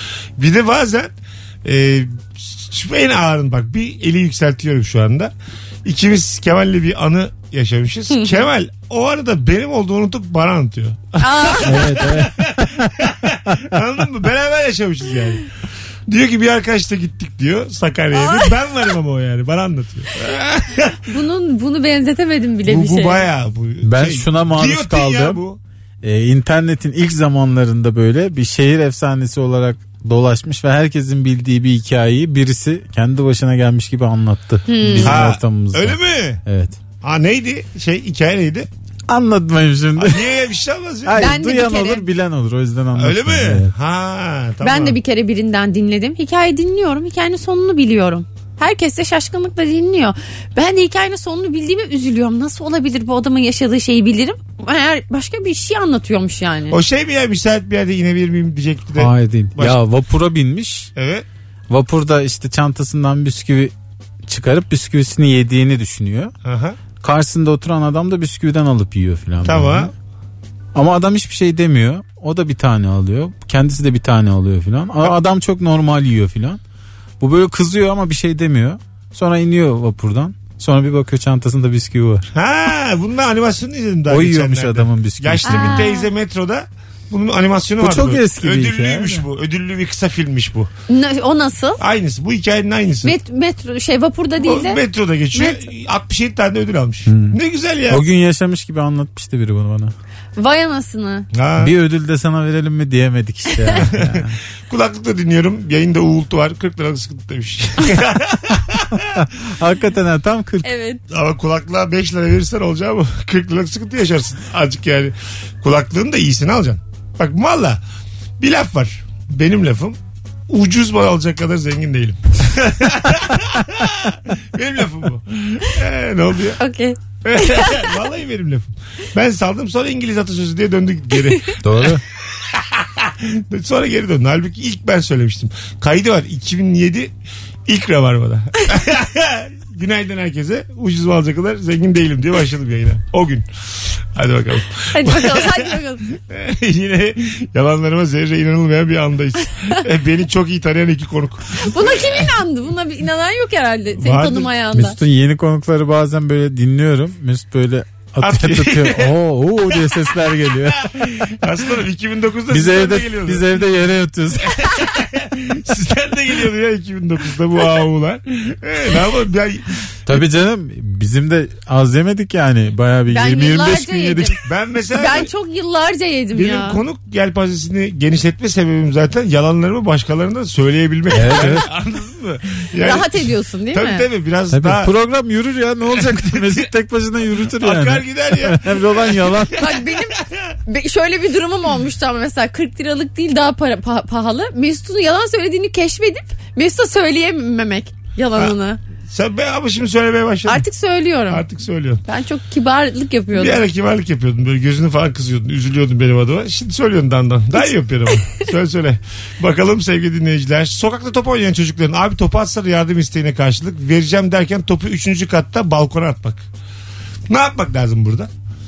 Bir de bazen e, şu en ağırın bak bir eli yükseltiyorum şu anda. İkimiz Kemal'le bir anı yaşamışız. Kemal o arada benim olduğumu unutup bana anlatıyor. Aa, evet evet. Anladın mı? Beraber yaşamışız yani. Diyor ki bir arkadaşla gittik diyor Sakarya'ya. Diyor, Ben varım ama o yani bana anlatıyor. bunun bunu benzetemedim bile bu, bir bu şey. bayağı bu. şey, Ben şuna maruz giyotin Ya kaldım. bu. Ee, internetin ilk zamanlarında böyle bir şehir efsanesi olarak dolaşmış ve herkesin bildiği bir hikayeyi birisi kendi başına gelmiş gibi anlattı. Hmm. Bizim Ha, ortamımızda. Öyle mi? Evet. Ha neydi? Şey hikaye neydi? Anlatmayayım Ha, şimdi. niye bir şey olmaz ya? Hayır, Ben de bir duyan kere- olur bilen olur o yüzden Öyle anlatmayayım. mi? Evet. Ha tamam. Ben de bir kere birinden dinledim. Hikaye dinliyorum. Hikayenin sonunu biliyorum. Herkes de şaşkınlıkla dinliyor. Ben de hikayenin sonunu bildiğime üzülüyorum. Nasıl olabilir bu adamın yaşadığı şeyi bilirim. Eğer başka bir şey anlatıyormuş yani. O şey mi ya müsait bir yerde inebilir miyim diyecekti de. Hayır değil. Başka- Ya vapura binmiş. Evet. Vapurda işte çantasından bisküvi çıkarıp bisküvisini yediğini düşünüyor. Aha. Karşısında oturan adam da bisküviden alıp yiyor filan. Tamam. Yani. Ama adam hiçbir şey demiyor. O da bir tane alıyor. Kendisi de bir tane alıyor filan. A- Adam çok normal yiyor filan. Bu böyle kızıyor ama bir şey demiyor. Sonra iniyor vapurdan. Sonra bir bakıyor çantasında bisküvi var. Ha bunun da animasyonunu izledim daha o yiyormuş geçenlerde. adamın bisküvi. Yaşlı bir Aa. teyze metroda bunun animasyonu Bu vardı. çok eski bir Ödüllüymüş hikaye. bu. Ödüllü bir kısa filmmiş bu. Na- o nasıl? Aynısı. Bu hikayenin aynısı. Met- metro şey vapurda O değil de metroda geçiyor. 67 tane de ödül almış. Ne güzel ya. Hmm. O gün yaşamış gibi anlatmıştı biri bunu bana. vay anasını. Ha. Bir ödül de sana verelim mi diyemedik işte. ya. Kulaklıkla dinliyorum. Yayında uğultu var. 40 liralık sıkıntı demiş. Hakikaten ha, tam 40. Evet. Ama kulaklığa 5 lira verirsen olacağı bu. 40 liralık sıkıntı yaşarsın. Azıcık yani. Kulaklığın da iyisini alacaksın. Bak valla bir laf var. Benim lafım. Ucuz mal alacak kadar zengin değilim. benim lafım bu. Ee, ne oldu ya? Okey. Vallahi benim lafım. Ben saldım sonra İngiliz atasözü diye döndük geri. Doğru. Sonra geri döndü. Halbuki ilk ben söylemiştim. Kaydı var. 2007 ilk Rabarba'da. Günaydın herkese. Ucuz mal alacak kadar zengin değilim diye başladım yayına. O gün. Hadi bakalım. Hadi bakalım. hadi bakalım. Yine yalanlarıma zerre inanılmayan bir andayız. E, Beni çok iyi tanıyan iki konuk. Buna kim inandı? Buna bir inanan yok herhalde. Seni Vardır. tanımayan da. Mesut'un yeni konukları bazen böyle dinliyorum. Mesut böyle atıyor Atıyor. tutuyor. Oo, oo diye sesler geliyor. Aslında 2009'da Biz sizden de evde geliyordu. biz evde yere yatıyoruz. Sizden de geliyordu ya 2009'da bu avular. E, ne yapalım ben, Tabii canım bizim de az yemedik yani. Bayağı bir Ben 20-25 yıllarca gün yedim. yedik. ben mesela... Ben çok yıllarca yedim Benim ya. konuk yelpazesini genişletme sebebim zaten yalanlarımı başkalarına da söyleyebilmek. Evet, evet. Anladın mı? Yani, Rahat ediyorsun değil tabii mi? tabii biraz Tabii daha program yürür ya ne olacak? Mesut tek başına yürütür akar yani. gider ya. Hem olan yalan. Bak benim be- şöyle bir durumum olmuştu ama mesela 40 liralık değil daha para, pa- pahalı. Mesut'un yalan söylediğini keşfedip Mesut'a söyleyememek yalanını. Sen ben ama şimdi söylemeye başladım. Artık, Artık söylüyorum. söylüyorsun. Ben çok kibarlık Bir yapıyordum. ara kibarlık yapıyordun böyle gözünü falan kızıyordun üzülüyordun benim adıma. Şimdi söylüyorsun dandan. Daha iyi yapıyorum ama. söyle söyle. Bakalım sevgili dinleyiciler. Sokakta top oynayan çocukların abi topu atsana yardım isteğine karşılık vereceğim derken topu üçüncü katta balkona atmak. Ne yapmak lazım burada?